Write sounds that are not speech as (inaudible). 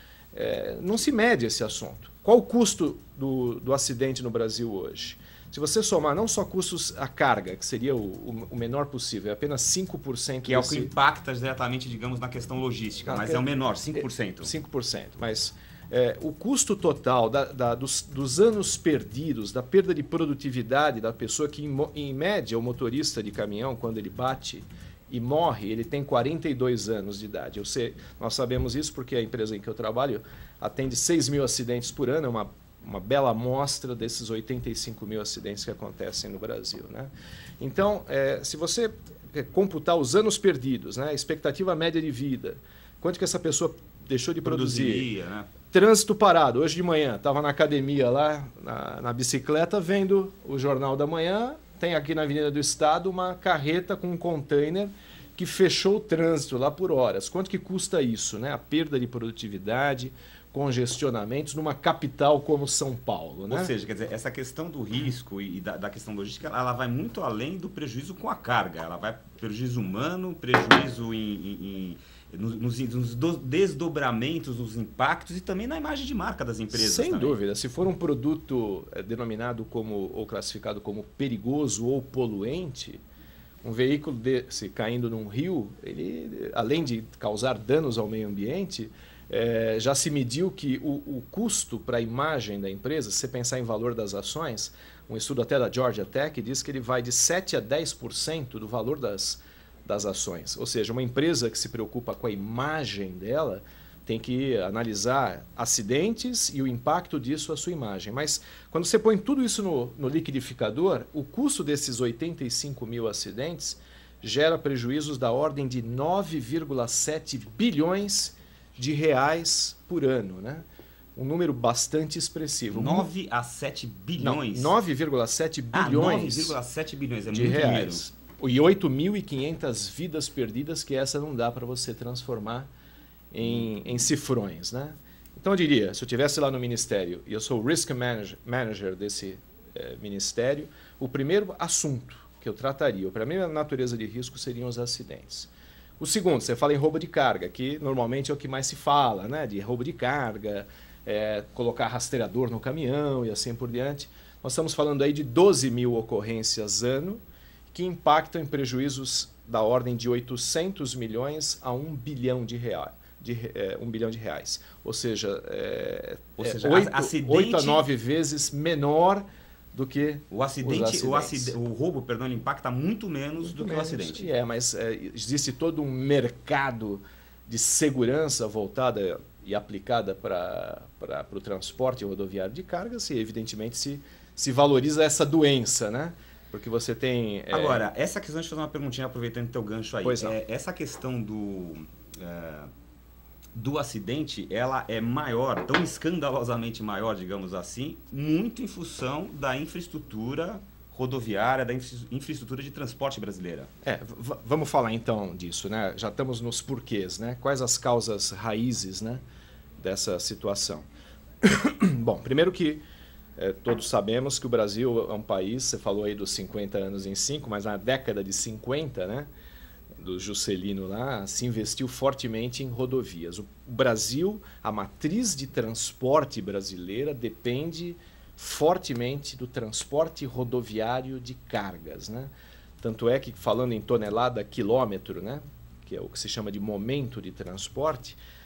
É, não se mede esse assunto. Qual o custo do, do acidente no Brasil hoje? Se você somar não só custos a carga, que seria o, o menor possível, é apenas 5%. Que é o que impacta diretamente, digamos, na questão logística, não, mas é, é o menor, 5%. 5%. Mas é, o custo total da, da, dos, dos, anos perdidos, da perda de produtividade da pessoa que, em, em média, o motorista de caminhão, quando ele bate e morre, ele tem 42 anos de idade. Eu sei, nós sabemos isso porque a empresa em que eu trabalho atende 6 mil acidentes por ano, é uma uma bela amostra desses 85 mil acidentes que acontecem no Brasil. Né? Então, é, se você computar os anos perdidos, né, a expectativa média de vida, quanto que essa pessoa deixou de produzir, né? Trânsito parado. Hoje de manhã, estava na academia lá, na, na bicicleta, vendo o Jornal da Manhã, tem aqui na Avenida do Estado uma carreta com um container que fechou o trânsito lá por horas. Quanto que custa isso? Né? A perda de produtividade, congestionamentos numa capital como São Paulo. Né? Ou seja, quer dizer, essa questão do risco e da, da, questão logística, ela vai muito além do prejuízo com a carga. Ela vai prejuízo humano, prejuízo em, em, em nos, nos, desdobramentos, nos impactos e também na imagem de marca das empresas. Sem também. dúvida. Se for um produto é, denominado como ou classificado como perigoso ou poluente, um veículo desse caindo num rio, ele, além de causar danos ao meio ambiente, é, já se mediu que o, o custo para a imagem da empresa, se você pensar em valor das ações, um estudo até da Georgia Tech diz que ele vai de 7 a 10% do valor das, das ações. Ou seja, uma empresa que se preocupa com a imagem dela tem que analisar acidentes e o impacto disso à sua imagem. Mas quando você põe tudo isso no, no liquidificador, o custo desses 85 mil acidentes gera prejuízos da ordem de 9,7 bilhões de reais por ano, né? Um número bastante expressivo. 9 a 7 bilhões? 9,7 bilhões. Ah, 9,7 bilhões, é de muito reais. Dinheiro. E 8.500 vidas perdidas, que essa não dá para você transformar em, em cifrões, né? Então eu diria, se eu estivesse lá no ministério e eu sou o risk manager, manager desse eh, ministério, o primeiro assunto que eu trataria, a primeira natureza de risco seriam os acidentes. O segundo, você fala em roubo de carga, que normalmente é o que mais se fala, né? De roubo de carga, é, colocar rastreador no caminhão e assim por diante. Nós estamos falando aí de 12 mil ocorrências ano que impactam em prejuízos da ordem de 800 milhões a 1 bilhão de reais. De, é, 1 bilhão de reais. Ou seja, é, Ou seja é 8, acidente... 8 a 9 vezes menor do que o acidente, o, acidente, o roubo, perdão, impacta muito menos muito do menos, que o acidente. É, mas é, existe todo um mercado de segurança voltada e aplicada para o transporte rodoviário de cargas e evidentemente se, se valoriza essa doença, né? Porque você tem. É... Agora, essa questão, deixa eu fazer uma perguntinha aproveitando o teu gancho aí. Pois não. É, essa questão do. É do acidente ela é maior, tão escandalosamente maior, digamos assim, muito em função da infraestrutura rodoviária, da infraestrutura de transporte brasileira. É, vamos falar então disso, né? Já estamos nos porquês, né? Quais as causas raízes, né, dessa situação? (coughs) Bom, primeiro que é, todos sabemos que o Brasil é um país, você falou aí dos 50 anos em 5, mas na década de 50, né? Do Juscelino lá, se investiu fortemente em rodovias. O Brasil, a matriz de transporte brasileira depende fortemente do transporte rodoviário de cargas, né? Tanto é que falando em tonelada quilômetro, né, que é o que se chama de momento de transporte,